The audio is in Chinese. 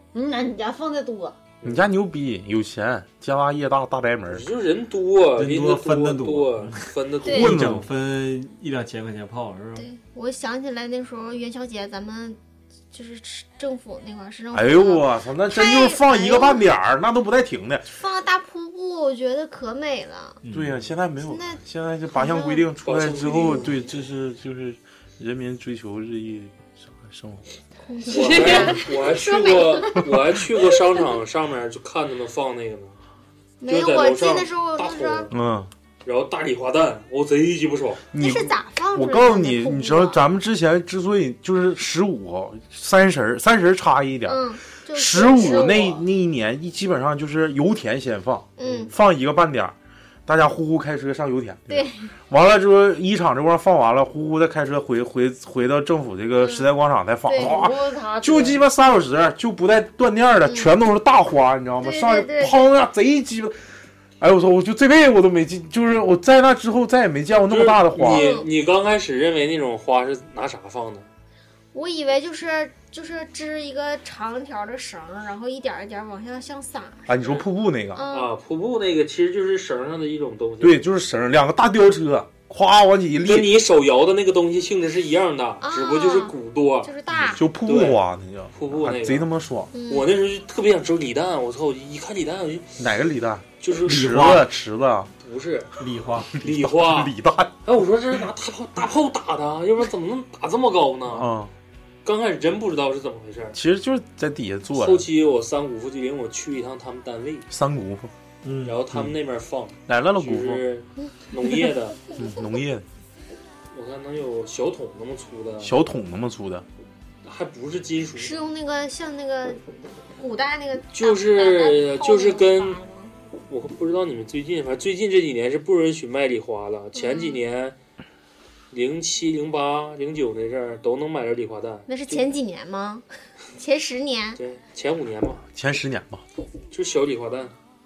嗯，那你家放的多，你家牛逼，有钱，家大业大，大宅门儿，就是人多，人人多多分得多多，分的多。对一整分一两千块钱炮是吧？对，我想起来那时候元宵节咱们就是吃政府那块儿市政府，哎呦我操，那真就是放一个半点儿，那都不带停的。放大瀑布，我觉得可美了。嗯对呀、现在没有现在，现在这八项规定出来之后，好像对，这是就是人民追求日益啥生活。空气我还我还去过，我还去过商场上面就看他们放那个呢，没有，就在我楼进上的时候大那时候桶，嗯，然后大礼花弹，我贼鸡巴爽。那你是咋放出我来的？告诉那你，瀑布你知道啊咱们之前之所以就是十五号、三十儿、三十儿差一点儿，嗯，就十15五那那一年一基本上就是油田先放，嗯放一个半点儿，大家呼呼开车上油田。对，完了之后一厂这块儿放完了，呼呼再开车回回回到政府这个时代广场再放，嗯对哇、我他就鸡巴仨小时，就不带断电儿的，嗯全都是大花，你知道吗？对对上去对砰呀，贼鸡巴！哎，我操！我就这辈子我都没见，就是我在那之后再也没见过那么大的花。嗯你你刚开始认为那种花是拿啥放的？我以为就是就是织一个长条的绳儿，然后一点儿一点儿往下像撒。啊，你说瀑布那个，嗯，啊，瀑布那个其实就是绳上的一种东西，对，，就是绳儿，两个大吊车，咵往起一跟立，你手摇的那个东西性质是一样的，只不过就是鼓多。啊嗯就是大。就瀑布花那叫瀑布啊那个贼他妈爽！嗯我那时候就特别想吃李诞，我操！我一看李诞，我就哪个李诞？就是池花子，池子，啊不是礼花，礼花。李诞哎，我说这是拿大炮大炮打的，要不然怎么能打这么高呢？啊，刚开始真不知道是怎么回事儿。其实就是在底下坐后着，期我三姑父就领我去一趟他们单位，三姑父，嗯然，后他们那边放哪来了就姑父？是农业的，嗯农业的我看能有小桶那么粗的，小桶那么粗的，还不是金属，是用那个像那个古代那个打，就是打就是跟打炮那种打吗我不知道你们最近，反正最近这几年是不允许卖礼花了。前嗯几年，零七、零八、零九那阵儿都能买着礼花弹。那是前几年吗？前十年对前五年吧，前十年吧。就是小礼花弹。